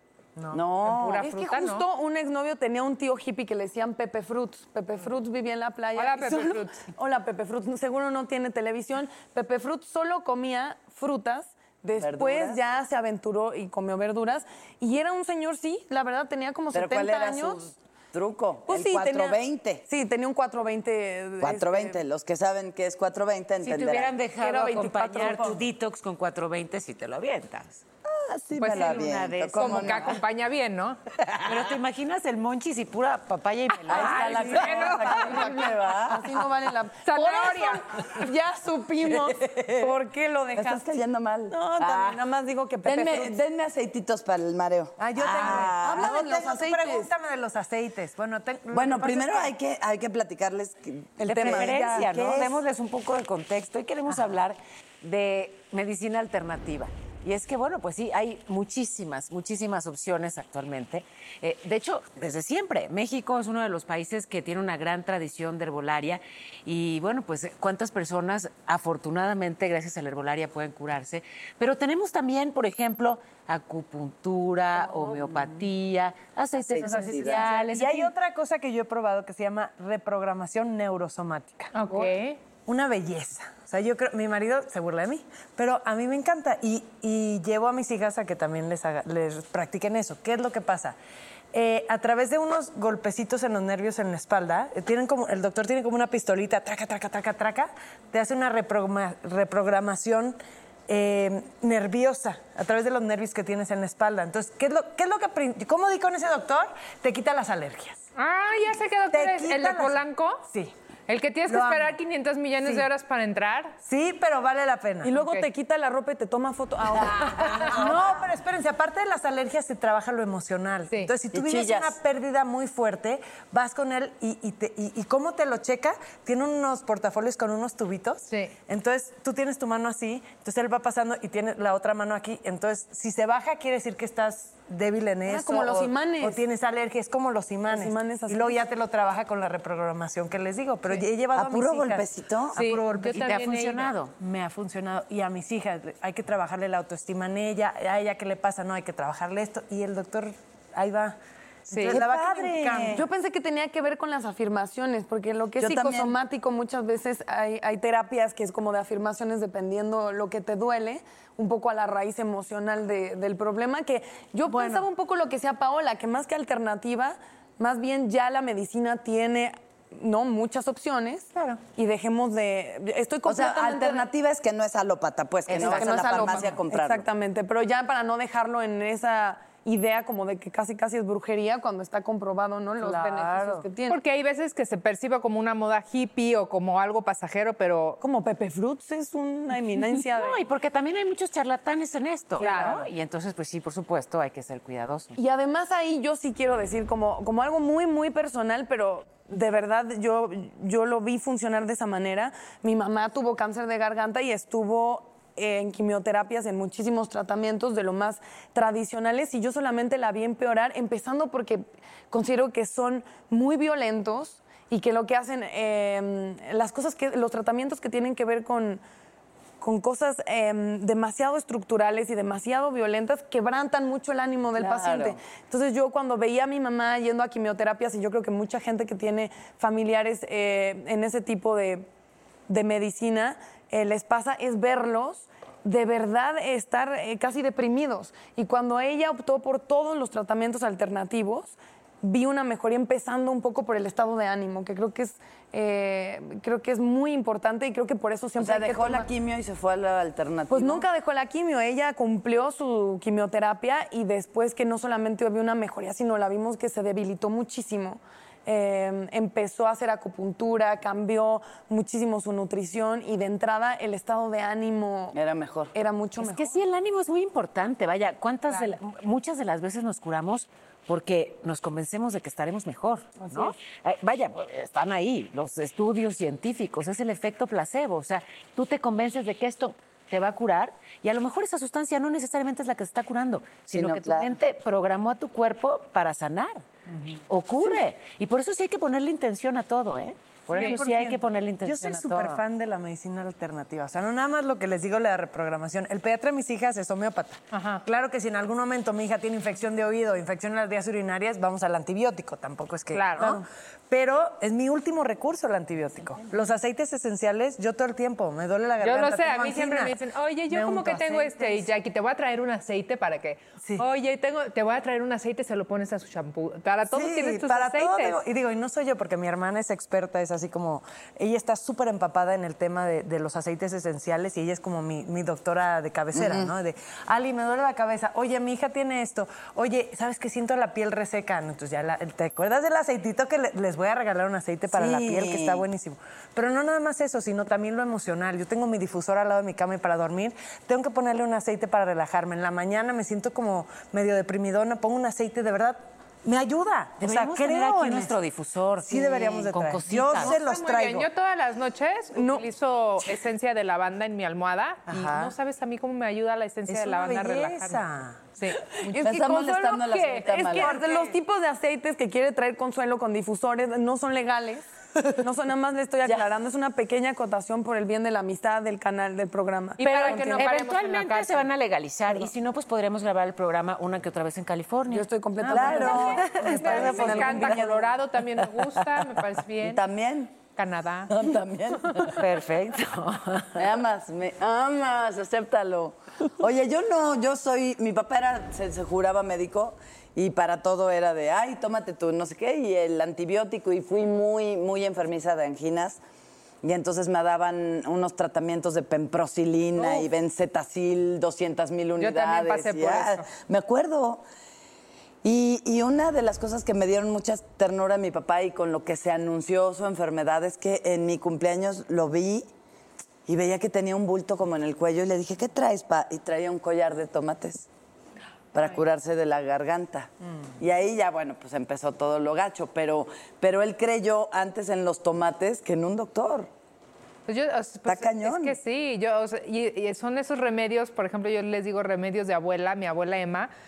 no. pura es fruta, que ¿no? justo un exnovio tenía un tío hippie que le decían Pepe Fruits. Pepe Fruits vivía en la playa. Hola, y Pepe Fruits. Hola, Pepe Fruits. Seguro no tiene televisión. Pepe Fruits solo comía frutas. Después Verduras. ya se aventuró y comió verduras. Y era un señor, sí, la verdad, tenía como pero 70 ¿cuál era años. su truco? Pues el sí, tenía- 420. sí, tenía un 420. este, 420, los que saben que es 420 te entenderán. hubieran de- que era 24 tu detox con 420 si te lo avientas. Ah, sí Pues me la sí, una aviento, de esas. ¿cómo Como que no? acompaña bien, ¿no? Pero te imaginas el monchis y pura papaya y melón. Ahí está la Ay, bueno. cosa, ¿qué me va? Así no vale la Zanahoria. Por eso Ya supimos por qué lo Me estás dejaste. cayendo mal. No, también, Ah. nada más digo que Pepe Denme, Fruits. denme aceititos para el mareo. Ah, yo tengo. Ah. Habla no, de los los aceites. aceites. Mm, pues Pregúntame de los aceites. Bueno, te- lo Bueno, que pasa primero es que- hay que, hay que platicarles que- El De tema. preferencia, ¿Qué ¿no? es? Démosles un poco de contexto. Hoy queremos hablar de medicina alternativa. Y es que, bueno, pues sí, hay muchísimas, muchísimas opciones actualmente. Eh, de hecho, desde siempre, México es uno de los países que tiene una gran tradición de herbolaria y, bueno, pues cuántas personas afortunadamente gracias a la herbolaria pueden curarse. Pero tenemos también, por ejemplo, acupuntura, homeopatía, aceites Aceites esenciales. Y en hay fin. otra cosa que yo he probado que se llama reprogramación neurosomática. Una belleza. O sea, yo creo, mi marido se burla de mí, pero a mí me encanta y, y llevo a mis hijas a que también les, haga- les practiquen eso. ¿Qué es lo que pasa? Eh, a través de unos golpecitos en los nervios en la espalda, eh, tienen como, el doctor tiene como una pistolita, traca, traca, traca, traca, te hace una reprograma- reprogramación eh, nerviosa a través de los nervios que tienes en la espalda. Entonces, ¿qué es lo, qué es lo que... prin- ¿Cómo di con ese doctor? Te quita las alergias. Ah, ya sé qué doctor es. ¿El de las- Polanco? Sí. ¿El que tienes que Lo amo. esperar 500 millones Sí. de horas para entrar? Sí, pero vale la pena. Y luego Ok. te quita la ropa y te toma foto. no, pero espérense, aparte de las alergias se trabaja lo emocional. Entonces, si tú Y vives chillas. una pérdida muy fuerte, vas con él y, y te- y- y cómo te lo checa, tiene unos portafolios con unos tubitos. Entonces, tú tienes tu mano así, entonces él va pasando y tiene la otra mano aquí. Entonces, si se baja, quiere decir que estás débil en eso. Ah, como los o- imanes. O tienes alergia, es como los imanes. imanes así. Y luego ya te lo trabaja con la reprogramación que les digo. Pero he llevado ¿A a, mis puro hijas. golpecito? A Sí, puro yo golpecito. también he ido. Me ha funcionado. Y a mis hijas, le- hay que trabajarle la autoestima en ella. A ella, ¿qué le pasa? No, hay que trabajarle esto. Y el doctor, ahí va. Entonces, la verdad que me encanta. Yo pensé que tenía que ver con las afirmaciones, porque lo que es Yo también. psicosomático muchas veces hay, hay terapias que es como de afirmaciones dependiendo lo que te duele, un poco a la raíz emocional de- del problema, que yo pensaba un poco lo que sea Paola, que más que alternativa, más bien ya la medicina tiene... No, muchas opciones. Claro. Y dejemos de. Estoy O sea, completamente. alternativa es que no es alópata, pues que no vas Exacto, a la es algo farmacia a más. comprarlo. Exactamente, pero ya para no dejarlo en esa idea como de que casi casi es brujería cuando está comprobado, ¿no? Los beneficios que tiene. Porque hay veces que se percibe como una moda hippie o como algo pasajero, pero... Como Pepe Fruits es una eminencia de- No, y porque también hay muchos charlatanes en esto. Claro. ¿no? Y entonces, pues sí, por supuesto, hay que ser cuidadosos. Y además ahí yo sí quiero decir como, como algo muy, muy personal, pero de verdad yo, yo lo vi funcionar de esa manera. Mi mamá tuvo cáncer de garganta y estuvo en quimioterapias, en muchísimos tratamientos de lo más tradicionales y yo solamente la vi empeorar, empezando porque considero que son muy violentos y que lo que hacen, eh, las cosas que, los tratamientos que tienen que ver con, con cosas em, demasiado estructurales y demasiado violentas quebrantan mucho el ánimo del Claro. paciente. Entonces yo cuando veía a mi mamá yendo a quimioterapias, y yo creo que mucha gente que tiene familiares eh, en ese tipo de, de medicina, eh, les pasa es verlos de verdad estar eh, casi deprimidos. Y cuando ella optó por todos los tratamientos alternativos, vi una mejoría empezando un poco por el estado de ánimo, que creo que es, eh, creo que es muy importante y creo que por eso O siempre... sea, hay que dejó tomar- la quimio y se fue a la alternativa. pues nunca dejó la quimio, ella cumplió su quimioterapia y después que no solamente hubo una mejoría, sino la vimos que se debilitó muchísimo. Eh, empezó a hacer acupuntura, cambió muchísimo su nutrición y de entrada el estado de ánimo era mejor. Era mucho Es mejor. que sí, el ánimo es muy importante. Vaya, ¿cuántas de la- muchas de las veces nos curamos porque nos convencemos de que estaremos mejor, Así ¿no? es. Eh, Vaya, están ahí los estudios científicos, es el efecto placebo, o sea, tú te convences de que esto te va a curar y a lo mejor esa sustancia no necesariamente es la que te está curando, sino no, que tu claro. mente programó a tu cuerpo para sanar. Ocurre. Y por eso sí hay que ponerle intención a todo, ¿eh? Por eso sí hay que ponerle intención Yo soy a todo. súper fan de la medicina alternativa. O sea, no nada más lo que les digo, la reprogramación. El pediatra de mis hijas es homeópata. Claro que si en algún momento mi hija tiene infección de oído, infección en las vías urinarias, vamos al antibiótico. Tampoco es que. Claro. ¿no? Pero es mi último recurso el antibiótico. Los aceites esenciales, yo todo el tiempo me duele la Yo garganta. lo sé, a tengo mí siempre me angina. dicen, oye, yo Me como unto que tengo este, y aceites. Jackie, te voy a traer un aceite para que, oye, tengo, te voy a traer un aceite, se lo pones a su shampoo. Para todos Sí, tienes tus para aceites. todo digo- y digo, y no soy yo, porque mi hermana es experta, es así como, ella está súper empapada en el tema de, de los aceites esenciales y ella es como mi, mi doctora de cabecera, Ujú. ¿no? De, Ali, me duele la cabeza, oye, mi hija tiene esto, oye, ¿sabes que siento la piel reseca? No, Entonces ya, la- ¿te acuerdas del aceitito que le- les voy a regalar un aceite para la Sí. piel que está buenísimo? Pero no nada más eso, sino también lo emocional. Yo tengo mi difusor al lado de mi cama y para dormir tengo que ponerle un aceite para relajarme. En la mañana me siento como medio deprimidona, pongo un aceite de verdad me ayuda. O sea, Deberíamos tener creo aquí en nuestro esto. difusor. Sí, deberíamos de con traer. cositas. Yo se los Muy traigo. bien, Yo todas las noches utilizo esencia de lavanda en mi almohada Ajá. y no sabes a mí cómo me ayuda la esencia Es de una lavanda a belleza. relajarme. Sí. Es que Consuelo, ¿qué? Es que aparte los tipos tipos de aceites que quiere traer Consuelo con difusores no son legales. No son, nada más le estoy aclarando, es una pequeña acotación por el bien de la amistad del canal, del programa. eventualmente se van a legalizar y si no, pues podremos grabar el programa una que otra vez en California. Yo estoy Ah, completamente de acuerdo. Me, me encanta Colorado, también me gusta, me parece bien. También. Canadá. También. Perfecto. Me amas, me amas, acéptalo. Oye, yo no, yo soy, mi papá era, se, se juraba médico y para todo era de, ay, tómate tú, no sé qué, y el antibiótico y fui muy, muy enfermiza de anginas. Y entonces me daban unos tratamientos de pemprocilina y benzetacil, 200 mil unidades. también pasé y, por ah, eso. Me acuerdo. Y, y una de las cosas que me dieron mucha ternura a mi papá y con lo que se anunció su enfermedad es que en mi cumpleaños lo vi y veía que tenía un bulto como en el cuello y le dije, ¿qué traes, pa? Y traía un collar de tomates para curarse de la garganta. Mm. Y ahí ya, bueno, pues empezó todo lo gacho, pero, pero él creyó antes en los tomates que en un doctor. Pues yo, o sea, pues, Es que sí, yo, o sea, y, y son esos remedios, por ejemplo, yo les digo remedios de abuela, mi abuela Emma,